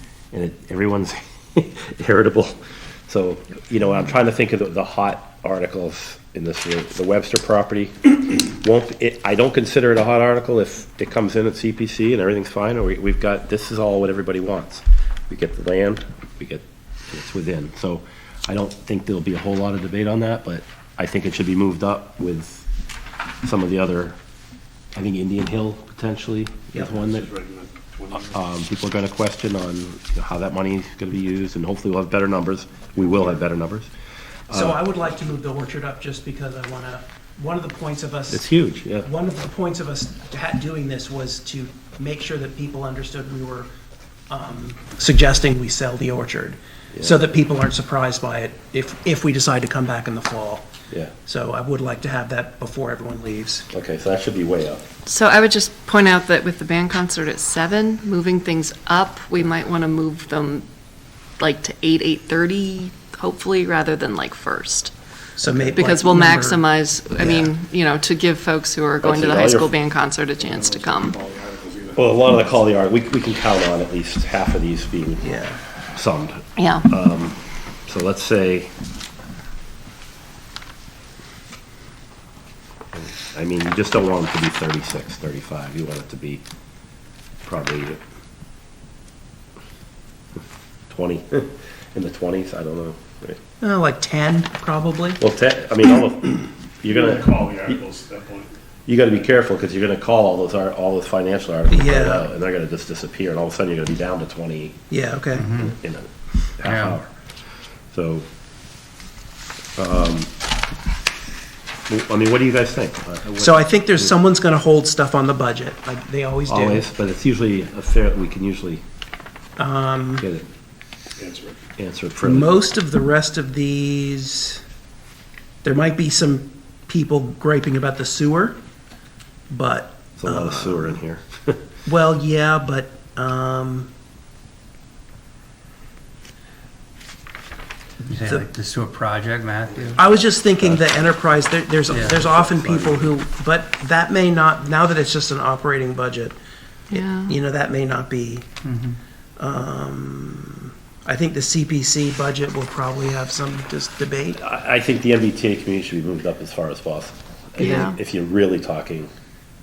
and it, everyone's irritable. So, you know, I'm trying to think of the, the hot articles in this, room. the Webster property won't, it, I don't consider it a hot article if it comes in at CPC and everything's fine, or we, we've got, this is all what everybody wants. We get the land, we get, it's within, so I don't think there'll be a whole lot of debate on that, but I think it should be moved up with some of the other, I think Indian Hill potentially is one that It's right in the 20. um, people are going to question on you know, how that money is going to be used, and hopefully we'll have better numbers. We will have better numbers. So I would like to move the orchard up just because I want to, one of the points of It's us, huge, yeah. one of the points of us ha- doing this was to make sure that people understood we were um, suggesting we sell the orchard, so that people aren't surprised by it if, if we decide to come back in the fall. Yeah, So I would like to have that before everyone leaves. okay, so that should be way up. So I would just point out that with the band concert at seven, moving things up, we might want to move them like to eight, eight-thirty, hopefully, rather than like first. So maybe. Because we'll maximize, I mean, you know, to give folks who are going Okay, to the all high your- school band concert a chance to come. Well, a lot of the call the art, we, we can count on at least half of these being Yeah. summed. Yeah. So let's say, I mean, you just don't want it to be 36, 35. You want it to be probably 20, in the 20s, I don't know. right? Uh, Like 10, probably. Well, te- I mean, all of, you're You're gonna gonna, call the articles at that point. you gotta be careful, because you're gonna call all those, ar- all those financial articles right Yeah. out, and they're gonna just disappear, and all of a sudden, you're gonna be down to 20 Yeah, okay. in a half Yeah. hour. So, um, w- I mean, what do you guys think? Uh, what- So I think there's, someone's going to hold stuff on the budget, like they always do. Always, but it's usually a fair, we can usually get it Answer it. answered For fairly. most of the rest of these, there might be some people griping about the sewer, but, There's a lot of sewer in here. well, yeah, but, um, You say The- like the sewer project, Matthew? I was just thinking the enterprise, there, there's, Yeah. there's often people who, but that may not, now that it's just an operating budget, Yeah. you know, that may not be. Um, I think the CPC budget will probably have some just debate. I, I think the MBTA community should be moved up as far as possible. And Yeah. If you're really talking